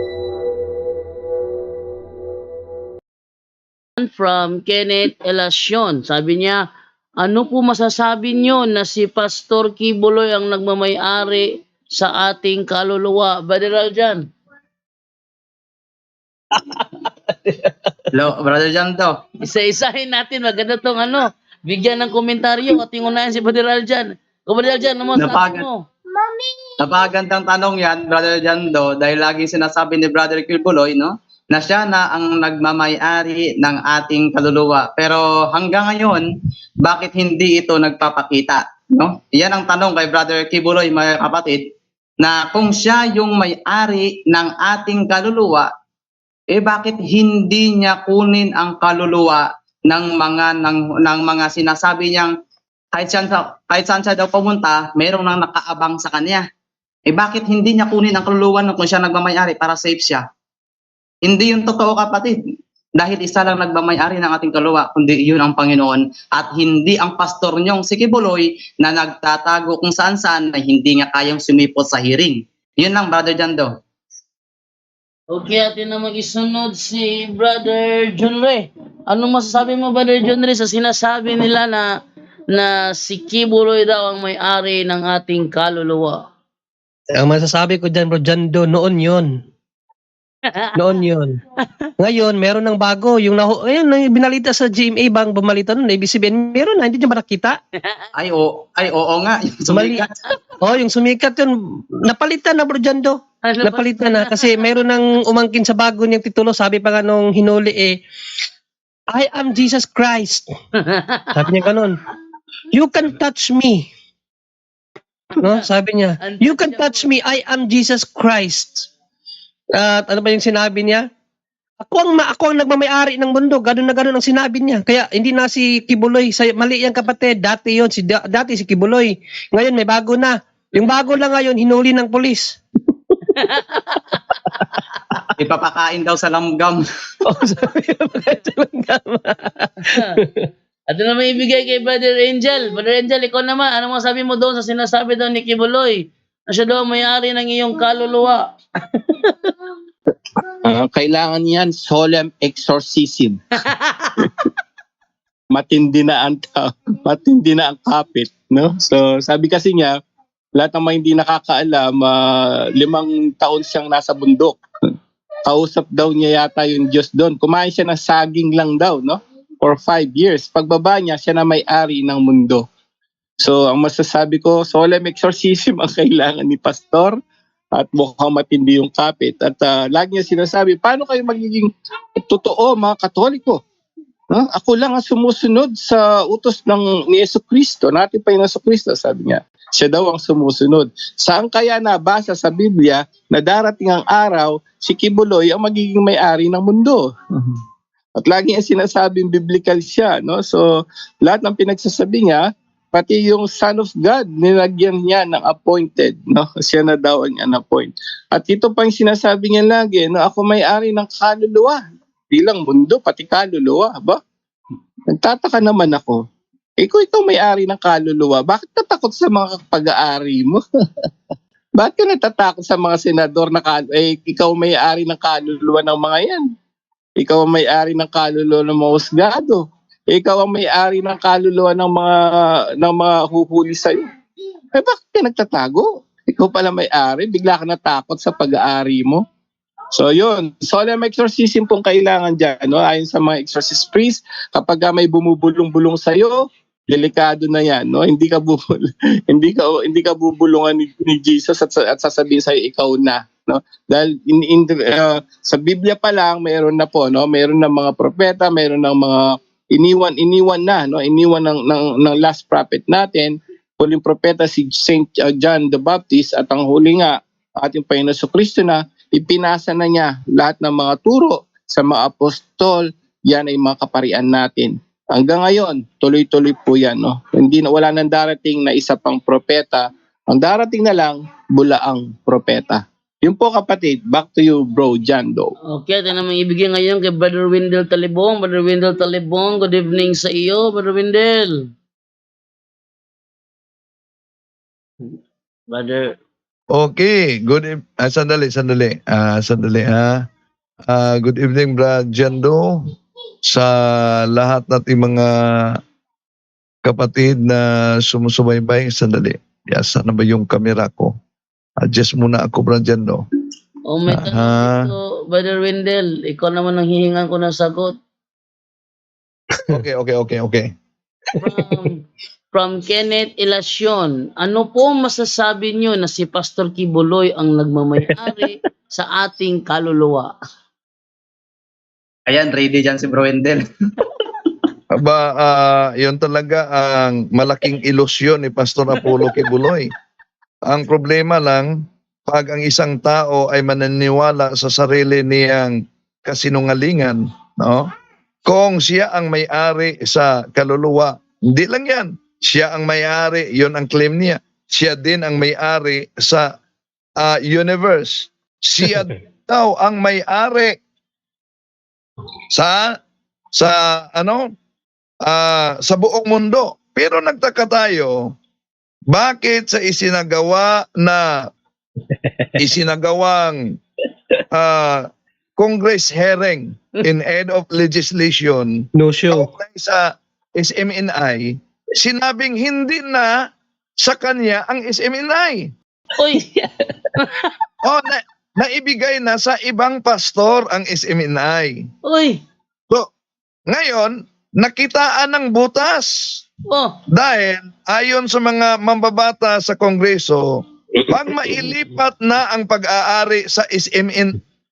From Kenneth Elacion. Sabi niya, ano po masasabi niyo na si Pastor Kibuloy ang nagmamayari sa ating kaluluwa? Brother Aljan. Hello, Brother John to. Isa-isahin natin. Maganda tong ano. Bigyan ng komentaryo at yung unahin si Brother Aljan. O Brother Aljan, ano mo sabi Napagod. mo? Napakagandang tanong yan, Brother John do, dahil laging sinasabi ni Brother Kilbuloy, no, na siya na ang nagmamayari ng ating kaluluwa. Pero hanggang ngayon, bakit hindi ito nagpapakita? No? Yan ang tanong kay Brother Kibuloy, mga kapatid, na kung siya yung may-ari ng ating kaluluwa, eh bakit hindi niya kunin ang kaluluwa ng mga ng, ng mga sinasabi niyang kahit saan, sa- kahit saan siya daw pumunta, mayroong nang nakaabang sa kanya. Eh bakit hindi niya kunin ang kaluluwa kung siya nagmamayari para safe siya? Hindi yun totoo kapatid. Dahil isa lang nagmamayari ng ating kaluluwa, kundi yun ang Panginoon. At hindi ang pastor niyong si Kibuloy na nagtatago kung saan saan na hindi niya kayang sumipot sa hearing. Yun lang, Brother Jando. Okay, atin na mag-isunod si Brother John Ray. Ano masasabi mo, Brother John Ray, sa sinasabi nila na na si Kibuloy daw ang may-ari ng ating kaluluwa? Ang masasabi ko dyan, bro, Jando, noon yon Noon yon Ngayon, meron ng bago. Yung naho, ayun, yung binalita sa GMA bang bumalita nun, ibig sabihin, meron na, hindi niya ba nakita? Ay, o, ay oo nga. Yung sumikat. Oh, yung sumikat yun, napalitan na, bro, Jando. Ano Napalitan na, kasi meron ng umangkin sa bago niyang titulo, sabi pa nga nung hinuli eh, I am Jesus Christ. Sabi niya ganun. You can touch me. No, sabi niya. You can touch me. I am Jesus Christ. At ano ba yung sinabi niya? Ako ang ma- ako ang nagmamayari ng mundo. Ganun na ganun ang sinabi niya. Kaya hindi na si Kibuloy, sa mali yan kapatid. Dati yon si da- dati si Kibuloy. Ngayon may bago na. Yung bago lang ngayon hinuli ng pulis. Ipapakain daw sa lamgam. Oh, sabi "Bakit walang gama?" At ano naman ibigay kay Brother Angel? Brother Angel, ikaw naman, ano masabi mo doon sa sinasabi daw ni Kibuloy? Na siya daw may-ari ng iyong kaluluwa. Ah, kailangan yan solemn exorcism. matindi na ang ta- matindi na ang kapit, no? So, sabi kasi niya, lahat ng mga hindi nakakaalam, ah, limang taon siyang nasa bundok. Kausap daw niya yata yung Diyos doon. Kumain siya ng saging lang daw, no? For five years. Pagbaba niya, siya na may-ari ng mundo. So, ang masasabi ko, solemn exorcism ang kailangan ni Pastor at mukhang matindi yung kapit. At ah, lagi niya sinasabi, paano kayo magiging totoo mga katoliko? No? Ako lang ang sumusunod sa utos ng ni Yeso Kristo, natin pa yung Yeso Kristo, sabi niya. Siya daw ang sumusunod. Saan kaya nabasa sa Biblia na darating ang araw, si Kibuloy ang magiging may-ari ng mundo? At lagi niya sinasabing biblical siya. No? So, lahat ng pinagsasabi niya, pati yung Son of God, nilagyan niya ng appointed. No? Siya na daw ang appoint. At ito pa yung sinasabi niya lagi, na ako may-ari ng kaluluwa. Bilang mundo, pati kaluluwa. Ba? Nagtataka naman ako. Eh ikaw may-ari ng kaluluwa, bakit natakot sa mga pag-aari mo? bakit ka natatakot sa mga senador na kal- eh, ikaw may-ari ng kaluluwa ng mga yan? Ikaw may-ari ng kaluluwa ng mga husgado. Ikaw ang may-ari ng kaluluwa ng mga ng mga huhuli sa iyo. Eh bakit ka nagtatago? Ikaw pala may-ari, bigla ka natakot sa pag-aari mo. So yun, solemn exorcism pong kailangan dyan. No? Ayon sa mga exorcist priest, kapag may bumubulong-bulong sa'yo, delikado na 'yan, no? Hindi ka bubul hindi ka hindi ka bubulungan ni, ni Jesus at, sa- at sasabihin sa ikaw na, no? Dahil in, in uh, sa Biblia pa lang mayroon na po, no? Mayroon ng mga propeta, mayroon ng mga iniwan iniwan na, no? Iniwan ng ng, ng last prophet natin, huling propeta si Saint uh, John the Baptist at ang huli nga ating Panginoon sa Kristo na ipinasa na niya lahat ng mga turo sa mga apostol, yan ay mga kaparian natin. Hanggang ngayon, tuloy-tuloy po yan. No? Hindi na, wala nang darating na isa pang propeta. Ang darating na lang, bulaang propeta. Yun po kapatid, back to you bro, John Doe. Okay, ito naman ibigay ngayon kay Brother Wendell Talibong. Brother Wendell Talibong, good evening sa iyo, Brother Wendell. Brother, Okay, good eve- ah, sandali, sandali. Ah, sandali ha. Ah, good evening, Brad Jando. Sa lahat nating mga kapatid na sumusubaybay, sandali. Yes, sana ba yung camera ko? Adjust muna ako, Brad Jando. oh may tanong Ah. dito, Brother Wendell. Ikaw naman ang hihingan ko ng sagot. Okay, okay, okay, okay. From, from Kenneth Ilacion, ano po masasabi niyo na si Pastor Kibuloy ang nagmamayari sa ating kaluluwa? Ayan, ready dyan si Bro Wendell. Aba, ah, yun talaga ang malaking ilusyon ni Pastor Apollo Kibuloy. Ang problema lang, pag ang isang tao ay mananiwala sa sarili niyang kasinungalingan, no? Kung siya ang may-ari sa kaluluwa, hindi lang yan. Siya ang may-ari, yun ang claim niya. Siya din ang may-ari sa ah, universe. Siya daw ang may-ari sa sa ano ah, sa buong mundo. Pero nagtaka tayo, bakit sa isinagawa na isinagawang ah, Congress hearing in aid of legislation No show. sa SMNI, sinabing hindi na sa kanya ang SMNI. Uy, Oh, na, naibigay na sa ibang pastor ang SMNI. uy, Ngayon, nakitaan ng butas. Oh, Dahil ayon sa mga mambabata sa Kongreso, pag mailipat na ang pag-aari sa SMN